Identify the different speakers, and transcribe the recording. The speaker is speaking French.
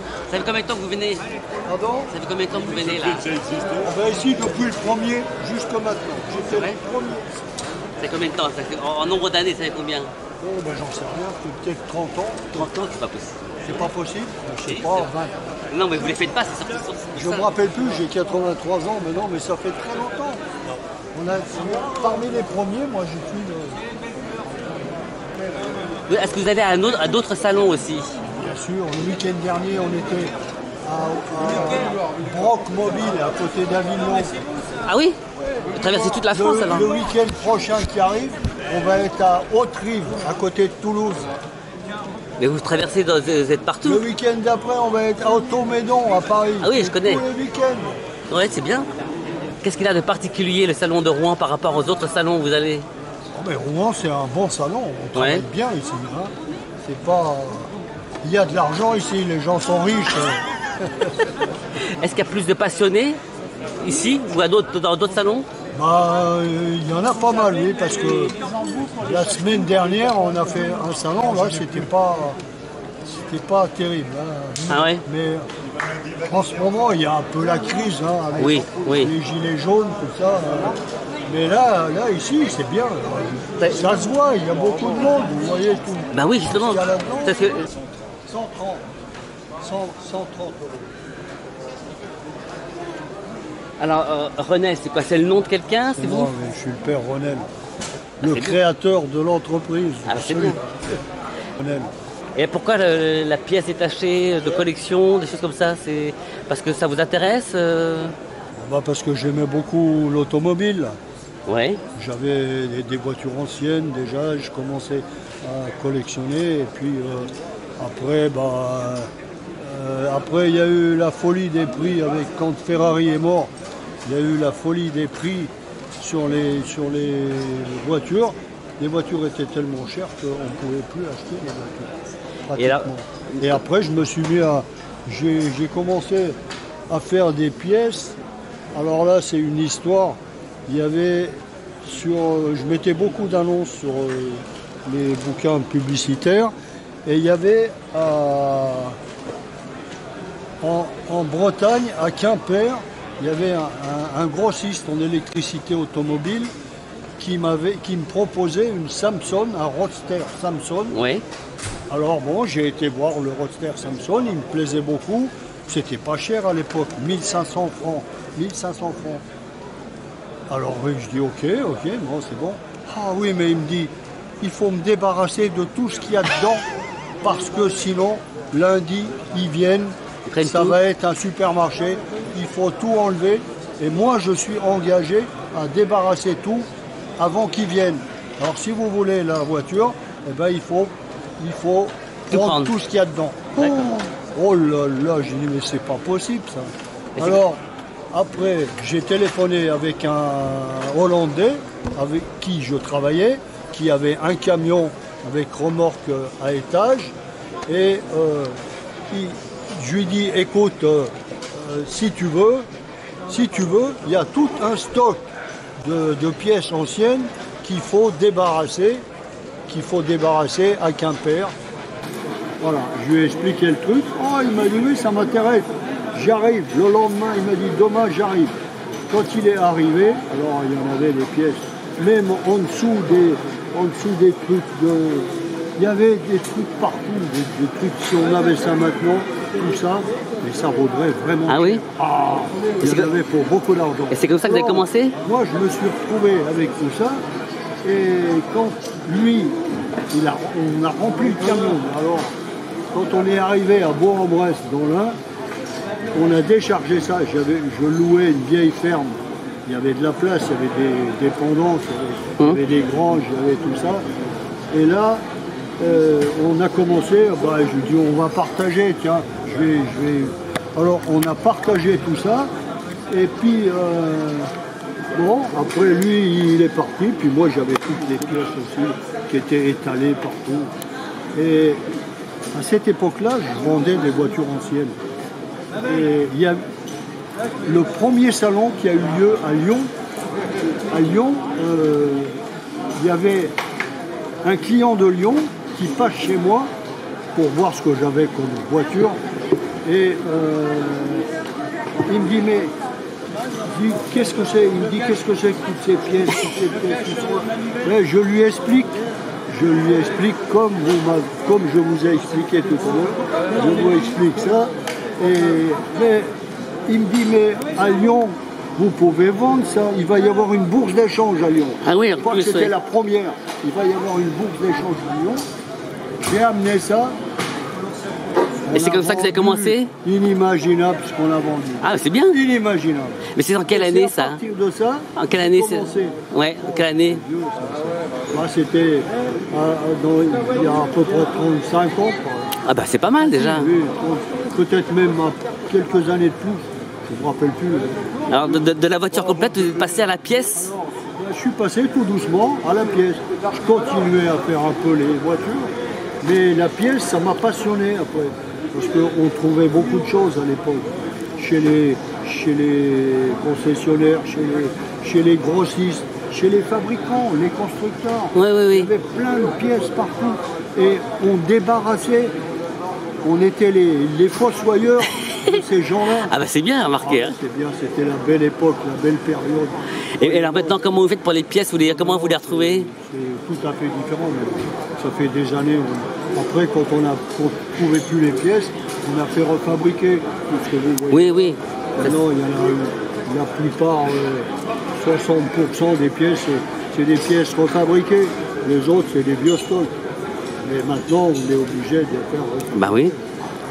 Speaker 1: Ça fait combien de temps que vous venez
Speaker 2: Pardon
Speaker 1: Ça fait combien de temps que vous venez là
Speaker 2: Ah ben ici, depuis le premier jusqu'à maintenant. J'étais
Speaker 1: vrai
Speaker 2: le premier.
Speaker 1: Ça fait combien de temps ça fait, en, en nombre d'années, ça fait combien
Speaker 2: Oh, ben j'en sais rien, peut-être 30 ans.
Speaker 1: 30 ans, c'est pas possible.
Speaker 2: C'est pas possible Je sais pas,
Speaker 1: c'est-
Speaker 2: 20.
Speaker 1: Non, mais vous les faites pas, c'est sorti sur
Speaker 2: Je me rappelle plus, j'ai 83 ans maintenant, mais ça fait très longtemps. On a, parmi les premiers, moi je suis le-
Speaker 1: Est-ce que vous allez à, un autre- d'autres salons aussi
Speaker 2: Bien sûr, le week-end dernier, on était à, à Broc Mobile, à côté d'Avignon.
Speaker 1: Ah oui Vous traversez toute la France
Speaker 2: Le,
Speaker 1: alors
Speaker 2: le week-end prochain qui arrive, on va être à Haute-Rive, à côté de Toulouse.
Speaker 1: Mais vous traversez, dans- vous êtes
Speaker 2: Le
Speaker 1: partout
Speaker 2: week-end d'après, on va être à Automédon, à Paris.
Speaker 1: Ah oui, je connais.
Speaker 2: Tous les week-ends.
Speaker 1: Ouais, c'est bien. Qu'est-ce qu'il a de particulier le salon de Rouen par rapport aux autres salons où vous allez
Speaker 2: Oh, mais Rouen, c'est un bon salon. On travaille
Speaker 1: Ouais.
Speaker 2: bien ici. hein. C'est pas. Il y a de l'argent ici, les gens sont riches.
Speaker 1: Est-ce qu'il y a plus de passionnés ici ou à dans d'autres salons?
Speaker 2: Bah, euh, il y en a pas mal, oui, parce que la semaine dernière, on a fait un salon, là, c'était pas, c'était pas terrible. hein.
Speaker 1: Ah ouais?
Speaker 2: Mais en ce moment, il y a un peu la crise, hein, avec
Speaker 1: Oui, oui.
Speaker 2: les gilets jaunes, tout ça. euh. Mais là, là, ici, c'est bien. Ça se voit, il y a beaucoup de monde, vous voyez tout.
Speaker 1: Bah oui, justement. Parce que
Speaker 2: 130. 100, 130 euros.
Speaker 1: Alors, euh, René, c'est quoi C'est le nom de quelqu'un C'est vous
Speaker 2: mais je suis le père Ronel, le
Speaker 1: c'est bien.
Speaker 2: créateur de l'entreprise.
Speaker 1: Ah, c'est bien.
Speaker 2: Ronel.
Speaker 1: Et pourquoi le- la pièce détachée de collection, des choses comme ça C'est parce que ça vous intéresse euh
Speaker 2: Bah, parce que j'aimais beaucoup l'automobile.
Speaker 1: Ouais.
Speaker 2: J'avais des, des voitures anciennes déjà, je commençais à collectionner. Et puis euh, après, bah, euh, après, il y a eu la folie des prix avec quand Ferrari est mort. Il y a eu la folie des prix sur les, sur les voitures. Les voitures étaient tellement chères qu'on ne pouvait plus acheter les voitures.
Speaker 1: Et là-.
Speaker 2: Et après, je me suis mis à. J'ai commencé à faire des pièces. Alors là, c'est une histoire. Il y avait sur. Je mettais beaucoup d'annonces sur euh, les bouquins publicitaires. Et il y avait à- en, en Bretagne, à Quimper, il y avait un, un- un grossiste en électricité automobile qui, m'avait, qui me proposait une Samsung, un Roadster Samsung.
Speaker 1: Ouais.
Speaker 2: Alors bon, j'ai été voir le Roadster Samsung, il me plaisait beaucoup. C'était pas cher à l'époque, 1500 francs. 1500 francs. Alors oui, je dis ok, ok, bon, c'est bon. Ah oui, mais il me dit, il faut me débarrasser de tout ce qu'il y a dedans, parce que sinon, lundi, ils viennent,
Speaker 1: Ils
Speaker 2: ça
Speaker 1: tout.
Speaker 2: va être un supermarché, il faut tout enlever. Et moi, je suis engagé à débarrasser tout avant qu'ils viennent. Alors si vous voulez la voiture, eh ben, il faut, il faut
Speaker 1: Tout
Speaker 2: prendre
Speaker 1: prendre.
Speaker 2: tout ce qu'il y a dedans. Oh là là, j'ai dit mais c'est pas possible ça. Alors après j'ai téléphoné avec un Hollandais avec qui je travaillais, qui avait un camion avec remorque à étage et euh, je lui dis écoute euh, si tu veux, si tu veux, il y a tout un stock de, de pièces anciennes qu'il faut débarrasser, qu'il faut débarrasser à Quimper. Voilà, je lui ai expliqué le truc. Oh, il m'a dit oui, ça m'intéresse. J'arrive. Le lendemain, il m'a dit demain, j'arrive. Quand il est arrivé, alors il y en avait des pièces, même en dessous des, en dessous des trucs de. Il y avait des trucs partout, des, des trucs, si on avait ça maintenant, tout ça, mais ça vaudrait vraiment.
Speaker 1: Ah oui
Speaker 2: Ah, il y en avait pour beaucoup d'argent.
Speaker 1: Et c'est comme ça que vous avez commencé
Speaker 2: Moi, je me suis retrouvé avec tout ça. Et quand lui, il a, on a rempli le camion. Alors, quand on est arrivé à Bourg-en-Bresse, dans l'Ain, on a déchargé ça. Je louais une vieille ferme. Il y avait de la place, il y avait des dépendances, il y avait, il y avait des granges, il y avait tout ça. Et là, euh, on a commencé, bah, je lui dis on va partager, tiens, je vais, je vais. Alors on a partagé tout ça, et puis euh, bon, après lui il est parti, puis moi j'avais toutes les pièces aussi qui étaient étalées partout. Et à cette époque-là, je vendais des voitures anciennes. Et il y a le premier salon qui a eu lieu à Lyon. À Lyon, euh, il y avait un client de Lyon qui passe chez moi pour voir ce que j'avais comme voiture. Et euh, il me dit, mais qu'est-ce que c'est? Il me dit, qu'est-ce que c'est que toutes ces pièces, toutes ces pièces, tout ça? Mais Je lui explique, je lui explique comme, vous comme je vous ai expliqué tout à l'heure, je vous explique ça. Et, mais il me dit, mais à Lyon, vous pouvez vendre ça, il va y avoir une bourse d'échange à Lyon.
Speaker 1: Ah oui, en
Speaker 2: Je crois que c'était la première. Il va y avoir une bourse d'échange à Lyon. J'ai amené ça.
Speaker 1: Et c'est comme ça que ça a commencé
Speaker 2: Inimaginable ce qu'on a vendu.
Speaker 1: Ah, c'est bien.
Speaker 2: Inimaginable.
Speaker 1: Mais c'est en quelle
Speaker 2: Et
Speaker 1: année
Speaker 2: à
Speaker 1: ça
Speaker 2: partir de ça,
Speaker 1: En quelle année c'est. Ouais, en quelle année.
Speaker 2: Là, c'était euh, il y a à peu près 35 ans. quoi.
Speaker 1: Ah bah c'est pas mal déjà.
Speaker 2: Oui, peut-être même à quelques années de plus. Je ne me rappelle plus.
Speaker 1: Alors de, de- de la voiture complète, vous êtes passé à la pièce
Speaker 2: Alors, je suis passé tout doucement à la pièce. Je continuais à faire un peu les voitures, mais la pièce, ça m'a passionné après. Parce qu'on trouvait beaucoup de choses à l'époque. Chez les, chez les concessionnaires, chez les, chez les grossistes, chez les fabricants, les constructeurs.
Speaker 1: Oui, oui,
Speaker 2: Il y
Speaker 1: oui.
Speaker 2: avait plein de pièces partout. Et on débarrassait, on était les, les fossoyeurs de ces gens-là.
Speaker 1: Ah bah c'est bien remarqué.
Speaker 2: Ah,
Speaker 1: hein.
Speaker 2: c'est bien, c'était la belle époque, la belle période.
Speaker 1: Et, et alors maintenant, comment vous faites pour les pièces vous les, Comment vous les retrouvez?
Speaker 2: C'est tout à fait différent. mais ça fait des années. où- Après, quand on a qu'on trouvait plus les pièces, on a fait refabriquer tout ce que vous voyez.
Speaker 1: Oui, oui.
Speaker 2: Maintenant, il y en a la plupart, euh, 60% des pièces, c'est- c'est des pièces refabriquées. Les autres, c'est des vieux stocks. Mais maintenant, on est obligé de faire.
Speaker 1: Bah oui.